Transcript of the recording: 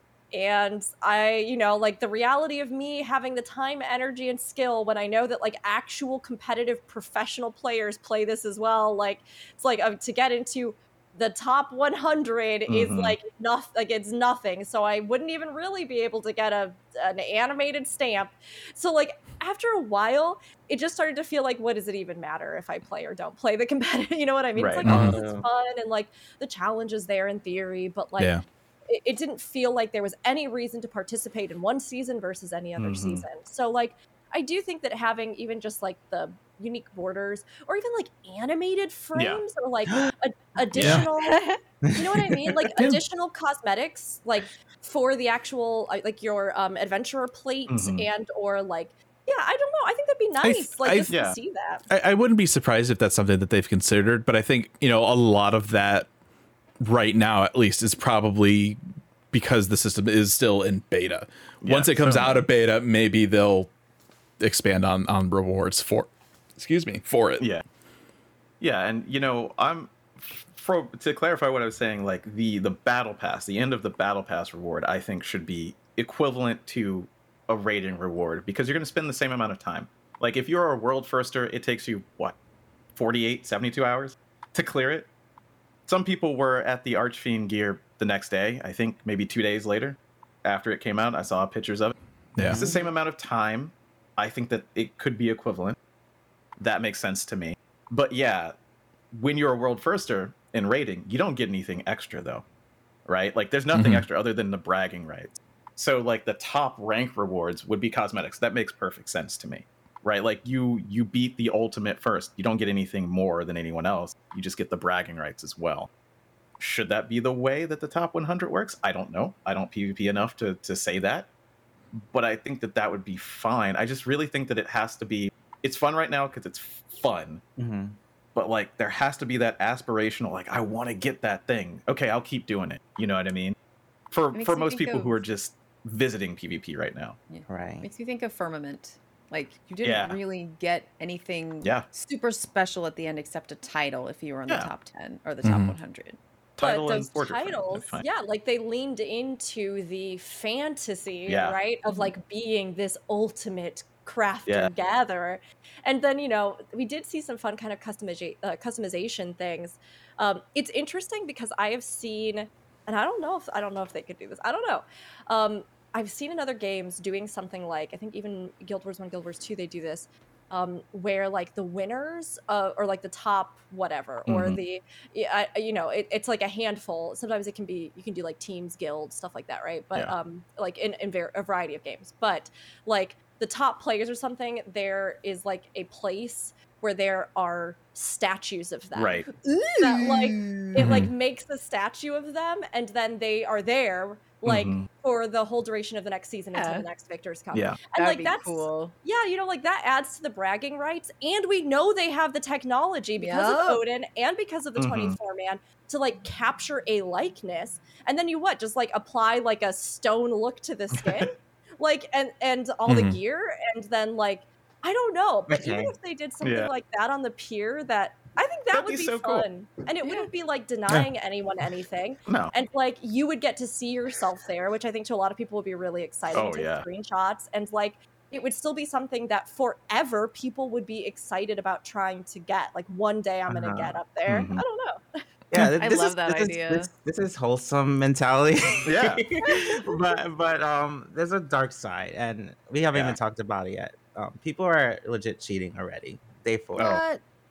And I, you know, like the reality of me having the time, energy, and skill when I know that like actual competitive professional players play this as well. Like it's like uh, to get into the top 100 is Mhm. like nothing like it's nothing so i wouldn't even really be able to get a an animated stamp so like after a while it just started to feel like what does it even matter if i play or don't play the competitive you know what i mean Right. it's like oh it's fun and like the challenge is there in theory but like Yeah. it, it didn't feel like there was any reason to participate in one season versus any other Mhm. season so like i do think that having even just like the unique borders or even like animated frames or like a, additional you know what I mean? Like additional cosmetics, like for the actual, uh, like your um, adventurer plate Mhm. and or like, yeah, I don't know. I think that'd be I- nice, like I- just Yeah. to see that. I, I wouldn't be surprised if that's something that they've considered, but I think you know a lot of that right now, at least, is probably because the system is still in beta. Yeah, Once it comes certainly. out of beta, maybe they'll expand on on rewards for, excuse me, for it. Yeah. Yeah, and you know, I'm for to clarify what I was saying, like the the battle pass, the end of the battle pass reward, I think should be equivalent to a rating reward because you're going to spend the same amount of time. Like if you're a world firster, it takes you what 48, 72 hours to clear it. Some people were at the Archfiend gear the next day, I think maybe 2 days later after it came out. I saw pictures of it. Yeah. It's the same amount of time. I think that it could be equivalent. That makes sense to me. But yeah, when you're a world firster in rating, you don't get anything extra though. Right? Like there's nothing Mhm. extra other than the bragging rights. So like the top rank rewards would be cosmetics. That makes perfect sense to me. Right? Like you you beat the ultimate first. You don't get anything more than anyone else. You just get the bragging rights as well. Should that be the way that the top 100 works? I don't know. I don't PvP enough to to say that but I think that that would be fine. I just really think that it has to be. It's fun right now because it's fun, hmm but like there has to be that aspirational. Like I want to get that thing. Okay, I'll keep doing it. You know what I mean? For for most think people who are just visiting PvP right now. Right. Makes you think of Firmament. Like you didn't Yeah. really get anything Yeah. super special at the end except a title if you were in Yeah. the top 10 or the top Mhm. 100. Title but those titles, fine. yeah, like they leaned into the fantasy, Yeah. right, of like being this ultimate crafter Yeah. gatherer, and then you know we did see some fun kind of customization uh, customization things. Um, it's interesting because I have seen, and I don't know if I don't know if they could do this. I don't know. Um, I've seen in other games doing something like I think even Guild Wars One, Guild Wars Two, they do this, um, where like the winners uh, or like the top whatever or Mhm. the I, you know it, it's like a handful. Sometimes it can be you can do like teams, guilds, stuff like that, right? But Yeah. um, like in in var- a variety of games, but like the top players or something, there is like a place where there are statues of them Right. that like it like Mhm. makes a statue of them and then they are there like Mhm. for the whole duration of the next season until Yeah. the next victors come Yeah. and That'd like be that's cool. yeah you know like that adds to the bragging rights and we know they have the technology because Yup. of odin and because of the Mhm. 24 man to like capture a likeness and then you what just like apply like a stone look to the skin like and and all the Mhm. gear and then like i don't know but even if they did something Yeah. like that on the pier that i think that That'd would be be, so cool. fun and it Yeah. wouldn't be like denying anyone anything No. and like you would get to see yourself there which i think to a lot of people would be really exciting Oh, to take yeah. screenshots and like it would still be something that forever people would be excited about trying to get like one day i'm gonna Uh-huh. get up there Mhm. i don't know Yeah, th- I this love is, that this idea. Is, this, this is wholesome mentality. Yeah. but but um, there's a dark side, and we haven't Yeah. even talked about it yet. Um, people are legit cheating already. Day four. Oh. What?